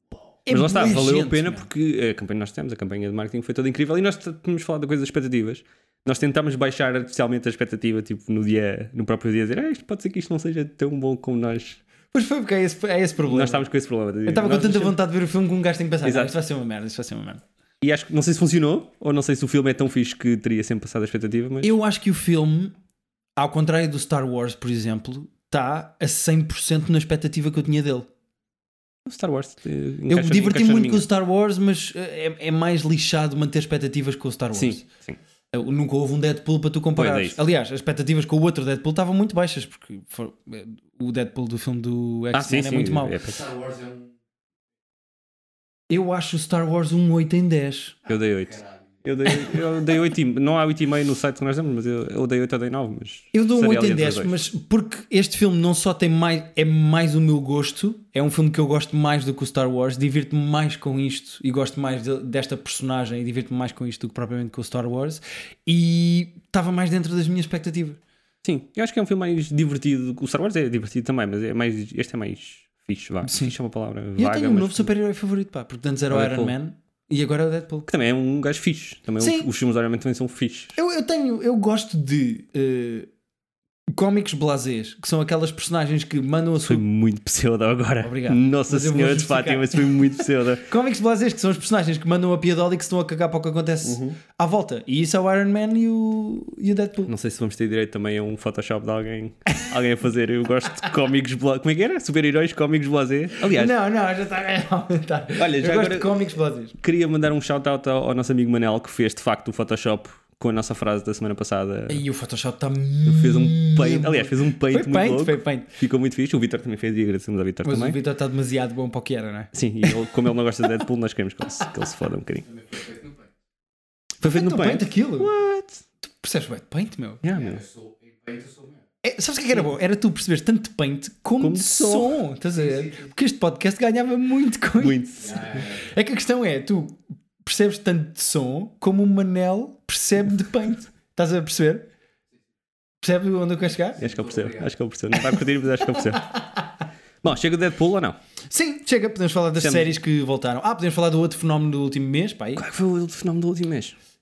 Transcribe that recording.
É Mas lá está, bué valeu gente, a pena meu. porque a campanha que nós tivemos, a campanha de marketing foi toda incrível e nós t- tínhamos falado de coisas expectativas. Nós tentámos baixar artificialmente a expectativa, tipo, no dia, no próprio dia, dizer, ah, isto pode ser que isto não seja tão bom como nós. Pois foi porque é esse, é esse problema. Nós estávamos com esse problema. eu estava com Nós tanta deixamos- vontade de ver o filme que um gajo tem que pensar. Exato. "Ah, Isto vai ser uma merda, isto vai ser uma merda. E acho que não sei se funcionou, ou não sei se o filme é tão fixe que teria sempre passado a expectativa, mas Eu acho que o filme, ao contrário do Star Wars, por exemplo, está a 100% na expectativa que eu tinha dele. o Star Wars. eh, Eu me diverti muito com o Star Wars, mas eh, é, é mais lixado manter expectativas com o Star Wars. Sim, sim. Eu- nunca houve um Deadpool para tu Pois é comparares. isso. Aliás, as expectativas com o outro Deadpool estavam muito baixas, porque for- eh, o Deadpool do filme do Ah, X-Men sim, é sim, muito mau. é péssimo. Star Wars é um. Eu acho o Star Wars um 8 em 10. Eu dei 8. Ah, Caralho. Eu dei, eu dei 8 e, não há 8,5 no site que nós temos, mas eu, eu dei 8 ou dei 9. Mas Eu dou um estaria 8 em ali entre 10, os dois. mas porque este filme não só tem mais, é mais o meu gosto, é um filme que eu gosto mais do que o Star Wars, divirto-me mais com isto e gosto mais de- desta personagem e divirto-me mais com isto do que propriamente com o Star Wars e estava mais dentro das minhas expectativas. Sim, eu acho que é um filme mais divertido. O Star Wars é divertido também, mas é mais, este é mais fixe, vá. Sim. Fixe é uma palavra E eu vaga. tenho um mas novo super-herói favorito, pá, porque antes era o Iron Deadpool. Man e agora é o Deadpool. Que também é um gajo fixe. Também Sim. Os, os filmes obviamente também são fixes. Eu, eu tenho, eu gosto de eh, cómicos blasés, que são aquelas personagens que mandam a Foi sua muito pseudo agora. Obrigado. Nossa Mas eu vou Senhora de justificar. Fátima, mas foi muito pseudo. Cómics blasés, é que são os personagens que mandam a piadola e que se estão a cagar para o que acontece Uhum. à volta. E isso é o Iron Man e o, e o Deadpool. Não sei se vamos ter direito também a um Photoshop de alguém, alguém a fazer. Eu gosto de cómicos blasé. Como é que era? Super-heróis, cómicos blasé. Aliás, Não, não, já está a aumentar. Olha, eu já gosto agora- de cómics blasés. queria mandar um shout-out ao, ao nosso amigo Manel que fez de facto o Photoshop com a nossa frase da semana passada. E o Photoshop tá está. Fez um paint, aliás, fez um paint Foi muito paint, louco. foi paint. Ficou muito fixe. O Vitor também fez e agradecemos ao Vitor Mas também. o Vitor está demasiado bom para o que era, não é? Sim, e ele- como ele não gosta de Deadpool, nós queremos que ele, se- que ele se foda um bocadinho. Também foi feito no Paint. Foi feito no Então, paint paint. aquilo. What? Tu percebes bem de paint, meu? Yeah, Eu meu. sou, em Paint eu sou melhor. É, sabes o que, é que era bom? Era tu perceberes tanto de paint como, Como de de som. som. Estás a ver? Sim, sim. Porque este podcast ganhava muito com isso. Muito. Yeah, yeah, É que a questão é, tu percebes tanto de som como o Manel percebe de paint. Estás a perceber? Percebe onde eu quero chegar? Acho que ele percebe. Acho que ele percebe. Não está a curtir, mas acho que ele percebe. Bom, chega o Deadpool ou não? Sim, chega, podemos falar das Chama. séries que voltaram. Ah, podemos falar do outro fenómeno do último mês, pá. aí. Qual é que foi o fenómeno do último mês?